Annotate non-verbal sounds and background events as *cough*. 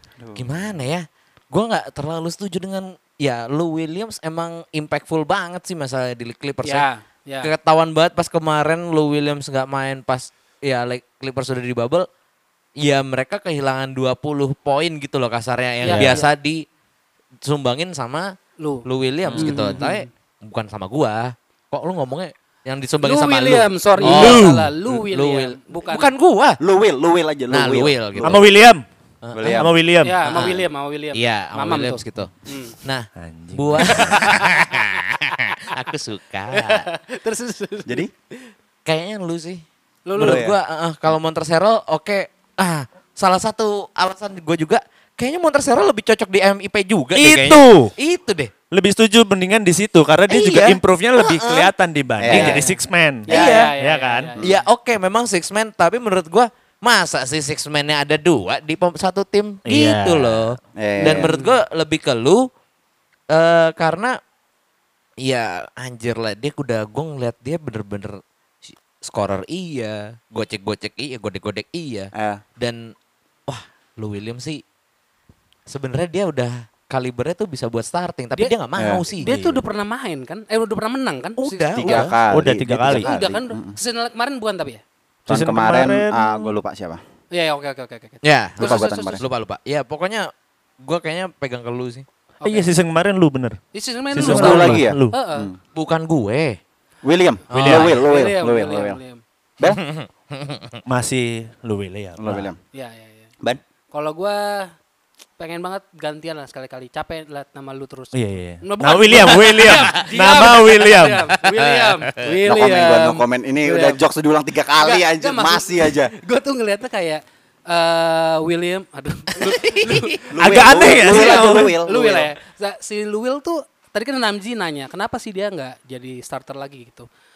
Gimana ya? Gua nggak terlalu setuju dengan ya Lou Williams emang impactful banget sih masalah di Clippers ya. Ya, ya. Ketahuan banget pas kemarin Lou Williams nggak main pas ya like Clippers sudah di bubble. Ya mereka kehilangan 20 poin gitu loh kasarnya yang Iya, biasa disumbangin sama Lu. Lou Williams gitu. Hmm. Tapi bukan sama gua. Kok lu ngomongnya yang disumbangin Lou sama Williams, lu? sorry. Oh, Lu. salah. Lu Williams. Will. Bukan. Bukan. gua. Lu Will, Lu Will aja. Lu Nah, Lou Will gitu. Sama William. William. Sama William. Ya, sama Ah. William, sama William. Iya, sama Mamam Williams tuh. *laughs* gitu. Hmm. Nah, Anjing. *laughs* buat aku suka. Terus terus. Jadi? Kayaknya lu sih. Lu, lu, Menurut lu ya? gua eh, eh, kalau Montrezl oke. Ah, salah satu alasan gua juga kayaknya Montrezl lebih cocok di MIP juga deh kayaknya. Itu. Itu deh. Lebih setuju mendingan di situ karena dia Iya. juga improve-nya lebih kelihatan dibanding Iya. jadi six man. Iya. Iya kan? Ya oke memang six man tapi menurut gua masa sih six man-nya ada dua di pem- satu tim Iya. gitu loh. Iya, Dan iya. menurut gua lebih ke lu eh, karena ya anjir lah dia udah gua ngeliat dia bener-bener si- scorer iya, gocek-gocek iya, godek-godek iya. Eh. Dan wah, lu William sih sebenarnya dia udah kalibernya tuh bisa buat starting tapi Dia- dia nggak mau Iya. sih. Dia tuh udah pernah main kan? Eh udah pernah menang kan? Udah, Si- Udah. Tiga kali. Udah tiga Dia kali. Udah kan? Mm-mm. Season kemarin bukan tapi ya? Tahun Season kemarin, kemarin- ah, gue lupa siapa. Iya, ya, oke oke oke oke. Terus, ya, Lupa gua terus, tahun kemarin. lupa lupa. Ya pokoknya gua kayaknya pegang ke lu sih. Eh, Iya season kemarin lu bener. Ini season kemarin Season lu kemarin lagi ya? Lu. Heeh. Bukan gue. William, William. Lu Will, Lu Will, Lu Will, Lu Will. Ben, Masih lu William. Lu William. Iya, iya, iya. Ben, Kalau gua pengen banget gantian lah sekali-kali. Capek liat nama lu terus. Iya, iya. Nah, bukan. Nah, William, William. Diam. Nama William. William. William. no comment gue, no comment. Ini William. udah jokes diulang tiga kali aja, masih aja. Gue tuh ngeliatnya kayak eh William, aduh, lu, Lu Agak Will, aneh Lu- ya Lu sih? Will aja, Lu Will, Iya, Lu Will ya. Nah, Si Luwil tuh tadi kan Namji nanya, kenapa sih dia nggak jadi starter lagi gitu?